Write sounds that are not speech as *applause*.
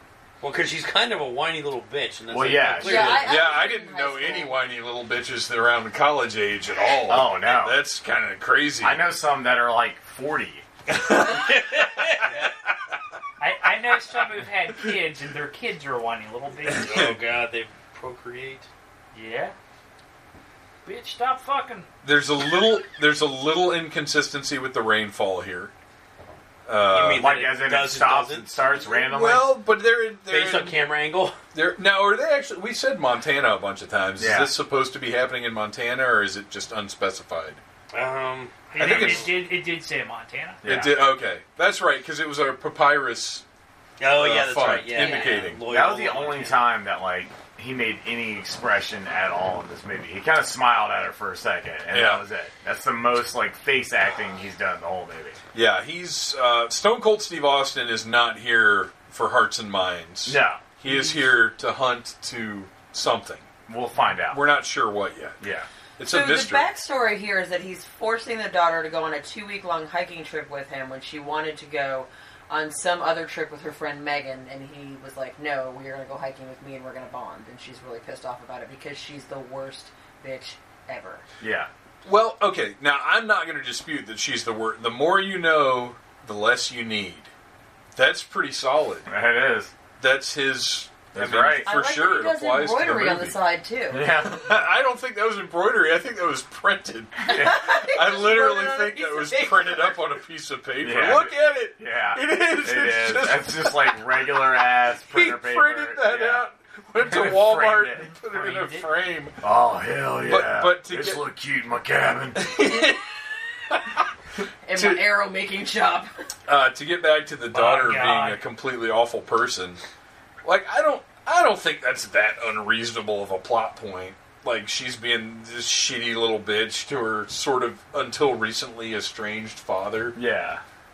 Well, because she's kind of a whiny little bitch. And that's Well, like, yeah, clearly- Yeah, I, I yeah, was I in didn't high know school. any whiny little bitches that are around the college age at all. Oh, no. that's kind of crazy. I know some that are like 40. I, I know some who've had kids, and their kids are whiny little bitches. oh god, they procreate. yeah. Bitch, stop fucking. There's a little. There's a little inconsistency with the rainfall here. You Uh, mean Like, that as in it does and stops doesn't? and starts randomly. well, but they're they're based on camera angle? There now are they actually we said Montana a bunch of times. Yeah. Is this supposed to be happening in Montana or is it just unspecified? Um, It, think it, it's- did. It did say *laughs* Montana. Yeah. It did, okay. That's right cuz it was a papyrus. oh Uh, yeah, that's fine. right. Yeah, Indicating. yeah. Loyal that was the Montana. only time that like he made any expression at all in this movie. He kind of smiled at her for a second, and Yeah. that was it. That's the most like face acting he's done the whole movie. Yeah, he's uh, Stone Cold Steve Austin is not here for hearts and minds. No, He is here to hunt to something. we'll find out. We're not sure what yet. yeah, It's So a the mystery. backstory here is that he's forcing the daughter to go on a two-week-long hiking trip with him when she wanted to go on some other trip with her friend Megan, and he was like, "No, we are going to go hiking with me, and we're going to bond." And she's really pissed off about it because she's the worst bitch ever. yeah. well, okay. Now I'm not going to dispute that she's the word. The more you know, the less you need. That's pretty solid. It is. That's his. That's right. For I like sure, that he it does applies to the embroidery on the movie. side too. Yeah, *laughs* I don't think that was embroidery. I think that was *laughs* printed. I wrote literally *laughs* it on a think piece that of was paper. printed up on a piece of paper. Yeah. Look at it. yeah. It is. It it's is. Just, That's just like regular *laughs* ass he printer paper. printed that yeah. out. Went to *laughs* Framed Walmart it. and put it in a Framed it. frame. Oh hell yeah! but to this get- look cute in my *laughs* cabin. In To- my arrow making shop. Uh, to get back to the daughter God. being a completely awful person, like I don't, I don't think that's that unreasonable of a plot point. Like she's being this shitty little bitch to her sort of until recently estranged father. yeah,